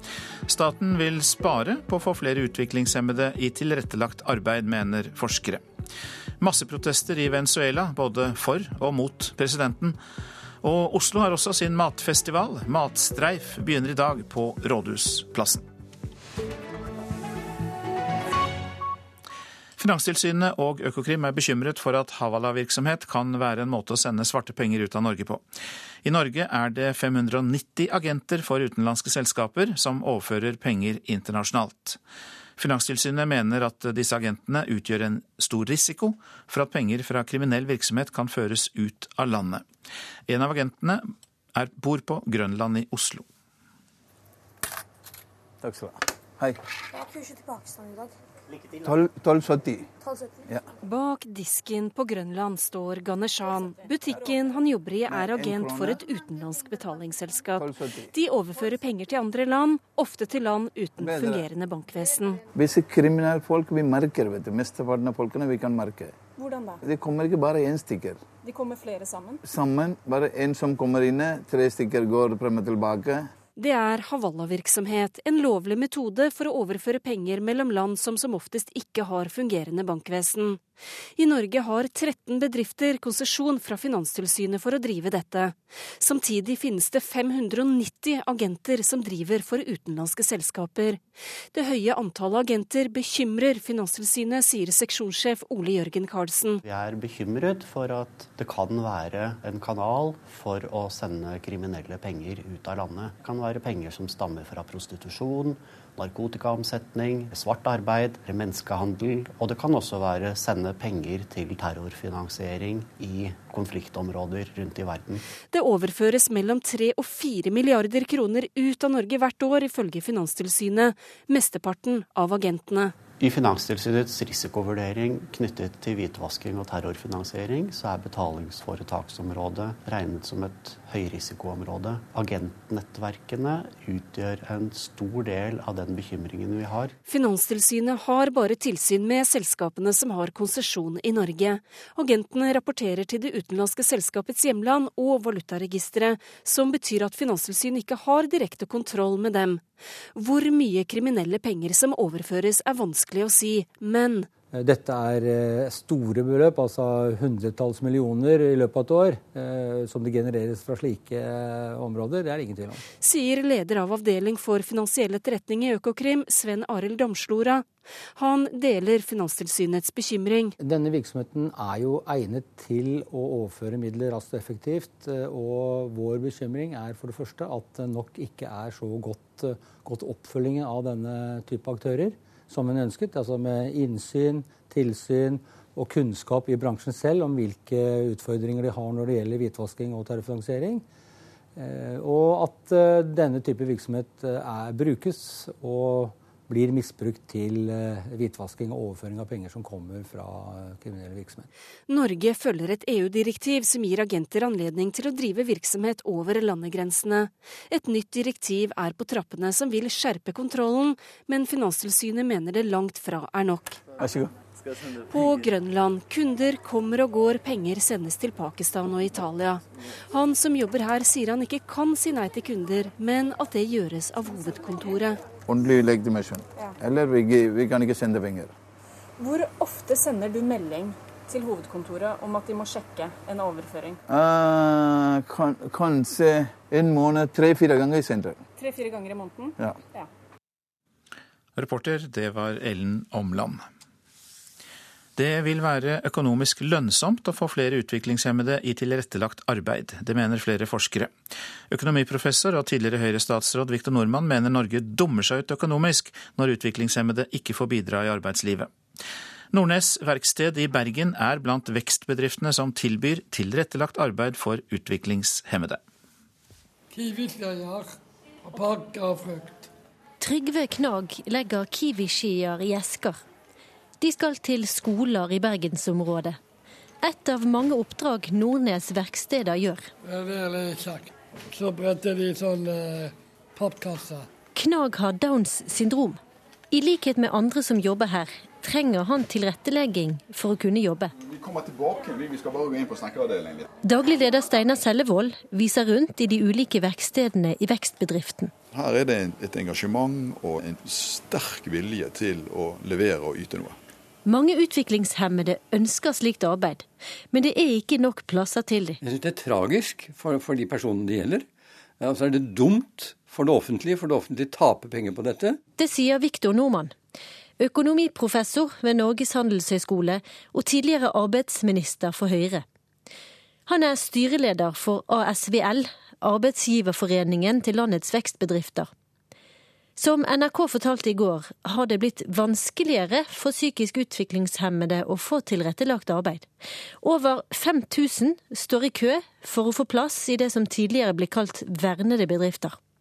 Staten vil spare på å få flere utviklingshemmede i tilrettelagt arbeid, mener forskere. Masseprotester i Venezuela, både for og mot presidenten. Og Oslo har også sin matfestival. Matstreif begynner i dag på Rådhusplassen. Finanstilsynet og Økokrim er bekymret for at Havala-virksomhet kan være en måte å sende svarte penger ut av Norge på. I Norge er det 590 agenter for utenlandske selskaper som overfører penger internasjonalt. Finanstilsynet mener at disse agentene utgjør en stor risiko for at penger fra kriminell virksomhet kan føres ut av landet. En av agentene er, bor på Grønland i Oslo. Takk skal du ha. Hei. Jeg har kurset til Pakistan i dag. 1270. 1270. Ja. Bak disken på Grønland står Ganeshan. Butikken han jobber i er agent for et utenlandsk betalingsselskap. De overfører penger til andre land, ofte til land uten fungerende bankvesen. Hvis kriminelle folk vi merker, vet du. Mesteparten av folkene vi kan merke. Hvordan da? Det kommer ikke bare én stikker. De kommer flere sammen. Sammen. Bare én som kommer inne, tre stikker går frem og tilbake. Det er hawala-virksomhet, en lovlig metode for å overføre penger mellom land som som oftest ikke har fungerende bankvesen. I Norge har 13 bedrifter konsesjon fra Finanstilsynet for å drive dette. Samtidig finnes det 590 agenter som driver for utenlandske selskaper. Det høye antallet agenter bekymrer Finanstilsynet, sier seksjonssjef Ole Jørgen Karlsen. Vi er bekymret for at det kan være en kanal for å sende kriminelle penger ut av landet. Det kan være penger som stammer fra prostitusjon, narkotikaomsetning, svart arbeid, menneskehandel. Og det kan også være sende penger til terrorfinansiering i konfliktområder rundt i verden. Det overføres mellom 3 og 4 milliarder kroner ut av Norge hvert år, ifølge Finanstilsynet. Mesteparten av agentene. I Finanstilsynets risikovurdering knyttet til hvitvasking og terrorfinansiering, så er betalingsforetaksområdet regnet som et høyrisikoområde. Agentnettverkene utgjør en stor del av den bekymringen vi har. Finanstilsynet har bare tilsyn med selskapene som har konsesjon i Norge. Agentene rapporterer til det utenlandske selskapets hjemland og valutaregisteret, som betyr at Finanstilsynet ikke har direkte kontroll med dem. Hvor mye kriminelle penger som overføres er vanskelig å si, men Dette er eh, store beløp, altså hundretalls millioner i løpet av et år, eh, som det genereres fra slike eh, områder. Det er det ingen tvil om. sier leder av avdeling for finansiell etterretning i Økokrim, Sven Arild Damslora. Han deler Finanstilsynets bekymring. Denne virksomheten er jo egnet til å overføre midler raskt og effektivt. eh, Og vår bekymring er for det første at det nok ikke er så godt, eh, godt oppfølging av denne type aktører som en ønsket. Altså med innsyn, tilsyn og kunnskap i bransjen selv om hvilke utfordringer de har når det gjelder hvitvasking og terrorfinansiering. Eh, Og at eh, denne type virksomhet eh, er, brukes og blir misbrukt til eh, hvitvasking og overføring av penger som kommer fra eh, kriminelle virksomhet. Norge følger et EU-direktiv som gir agenter anledning til å drive virksomhet over landegrensene. Et nytt direktiv er på trappene som vil skjerpe kontrollen, men Finanstilsynet mener det langt fra er nok. Vær så god. På Grønland kunder kommer og går, penger sendes til Pakistan og Italia. Han som jobber her sier han ikke kan si nei til kunder, men at det gjøres av hovedkontoret. Legitimation. Eller vi, vi kan ikke sende penger. Hvor ofte sender du melding til hovedkontoret om at de må sjekke en overføring? Uh, kan, kanskje en måned, tre-fire ganger i senteret. Tre-fire ganger i måneden? Ja. Ja. Reporter, det var Ellen Omland. Det vil være økonomisk lønnsomt å få flere utviklingshemmede i tilrettelagt arbeid. Det mener flere forskere. Økonomiprofessor og tidligere Høyre-statsråd Viktor Nordmann mener Norge dummer seg ut økonomisk når utviklingshemmede ikke får bidra i arbeidslivet. Nordnes verksted i Bergen er blant vekstbedriftene som tilbyr tilrettelagt arbeid for utviklingshemmede. Trygve Knag legger kiwiskier i esker. De skal til skoler i bergensområdet. Et av mange oppdrag Nordnes verksteder gjør. Det er veldig kjekt. Så bretter de sånn eh, pappkasser. Knag har Downs syndrom. I likhet med andre som jobber her, trenger han tilrettelegging for å kunne jobbe. Vi kommer tilbake, vi skal bare gå inn på snekkeravdelingen. Daglig leder Steinar Sellevold viser rundt i de ulike verkstedene i vekstbedriften. Her er det et engasjement og en sterk vilje til å levere og yte noe. Mange utviklingshemmede ønsker slikt arbeid, men det er ikke nok plasser til dem. Jeg synes det er tragisk for, for de personene det gjelder. Ja, så er det dumt for det offentlige, for det offentlige taper penger på dette. Det sier Viktor Normann. økonomiprofessor ved Norges handelshøyskole og tidligere arbeidsminister for Høyre. Han er styreleder for ASVL, arbeidsgiverforeningen til landets vekstbedrifter. Som NRK fortalte i går, har det blitt vanskeligere for psykisk utviklingshemmede å få tilrettelagt arbeid. Over 5000 står i kø for å få plass i det som tidligere ble kalt vernede bedrifter.